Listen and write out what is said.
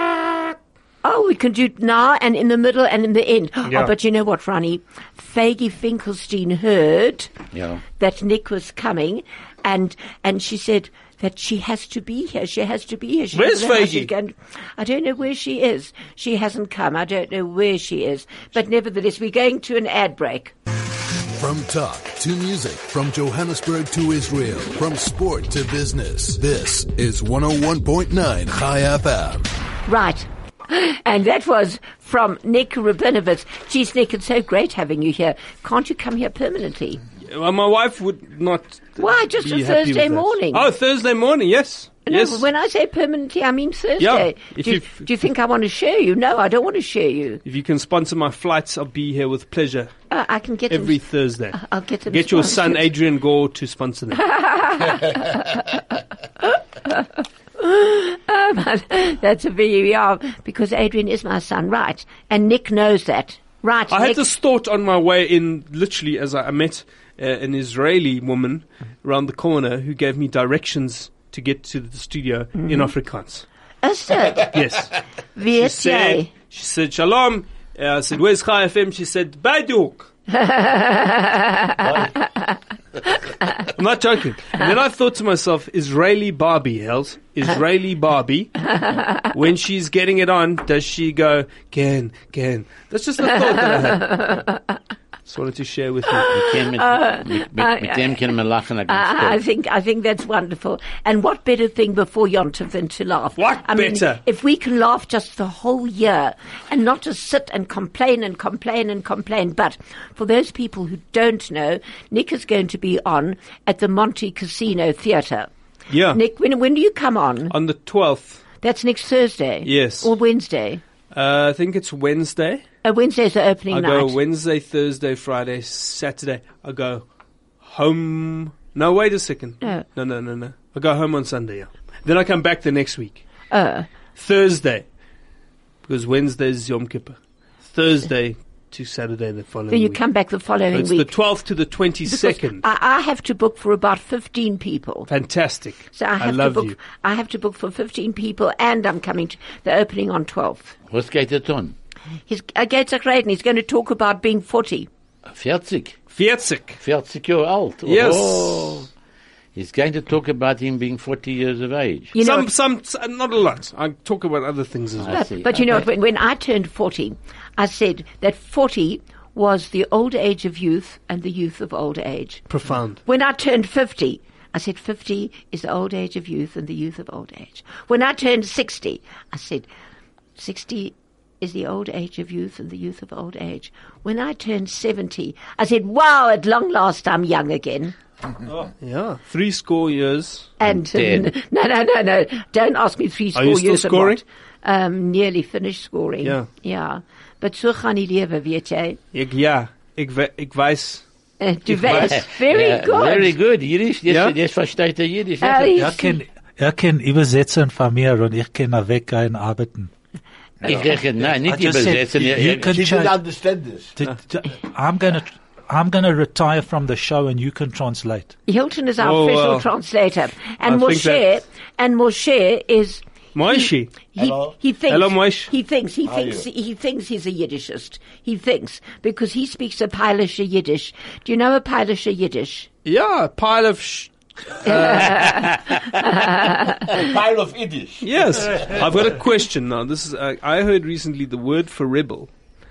Oh, we can do it now and in the middle and in the end. Yeah. Oh, but you know what, Ronnie? Faggy Finkelstein heard Ja. that Nick was coming, and and she said that she has to be here. She has to be here. She Where's doesn't know how Faggy? she's going- I don't know where she is. She hasn't come. I don't know where she is. But nevertheless, we're going to an ad break. From talk to music, from Johannesburg to Israel, from sport to business. This is 101.9 High FM. Right. And that was from Nick Rabinovitz. Geez, Nick, it's so great having you here. Can't you come here permanently? Well, my wife would not. Why, just be on happy Thursday with that. morning. Oh, Thursday morning. Yes. No, yes. when I say permanently, I mean Yeah, Thursday. if do, you, you've- do you think I want to share you? No, I don't want to share you. if you can sponsor my flights, I'll be here with pleasure Uh, I can get every them. Thursday. Uh, I'll get them. Get your son sponsored. Adrian Gore to sponsor them. That's a very yeah, because Adrian is my son, right? And Nick knows that, right? I Nick? had this thought on my way in, literally, as I I met uh, an Israeli woman around the corner who gave me directions to get to the studio in Mm-hmm. Afrikaans. Is it? Yes. Wie she is jy? said, she said, Shalom. Uh, I said, Where's Chai FM? She said, Baduk. I'm not joking. And then I thought to myself, Israeli Barbie, Hells. Israeli Barbie. when she's getting it on, does she go, Ken, Ken? That's just a thought that I had. Just wanted to share with you. Mit, mit, Ah, mit, mit, mit dem können wir lachen, ein ganz I I kurz. think I think that's wonderful. And what better thing before Yontif than to laugh? What I better? Mean, if we can laugh just the whole year and not just sit and complain and complain and complain. But for those people who don't know, Nick is going to be on at the Monte Casino Theatre. Yeah. Nick, when when do you come on? On the 12th, That's next Thursday. Yes. Or Wednesday. uh, I think it's Wednesday. Uh, Wednesday's the opening I night. go Wednesday, Thursday, Friday, Saturday. I go home. No, wait a second. No. no, no, no. no. I go home on Sunday. Yeah. Then I come back the next week. Oh, Thursday, because Wednesday's Yom Kippur. Thursday to Saturday the following. Then you week. come back the following It's the week. twelfth to the twenty Because second. I, I have to book for about fifteen people. Fantastic. So I have love to book. you. I have to book for fifteen people, and I'm coming to the opening on twelfth. Was geht er tun? He's uh, Gates are great, and he's going to talk about being forty. 40, Vierzig. 40 Jahre alt. Yes. Oh. He's going to talk about him being 40 years of age. You know, some, some, some, not a lot. I talk about other things as well. I see. But you know, Okay. what, when, when I turned 40, I said that 40 was the old age of youth and the youth of old age. Profound. When I turned 50, I said 50 is the old age of youth and the youth of old age. When I turned 60, I said 60 is the old age of youth and the youth of old age. When I turned 70, I said, wow, at long last I'm young again. Yeah, three score years. And Dead. no, no, no, no. Don't ask me three score you still years of scoring? what. Um, nearly finished scoring. Yeah. Yeah. But so gaan die lewe, weet jy. Eh, Ik, ja, ik, we- ik weiß. Duvet is very Yeah, good. Very good. Yiddish. Yes, Ja? yes, versteht er Yiddish. Ah, Yes. ich- Er kann, er kann übersetzen von mir und ich kann weggehen arbeiten. Ich rechne, nein, nicht I just said, übersetzen. you- Er- you er- can He didn't change. understand this. T- t- I'm gonna, I'm gonna retire from the show and you can translate. Hilton is our Oh, official wow. translator, and I think Moshe, that's- and Moshe is. Moishi. He, Hello? he thinks Hello, Moish. he thinks he are thinks he thinks he's a Yiddishist. He thinks because he speaks a Pilisher Yiddish. Do you know a Pilisher Yiddish? Yeah, pile of sh- A pile of Yiddish. Yes. I've got a question now. This is uh, I heard recently the word for rebel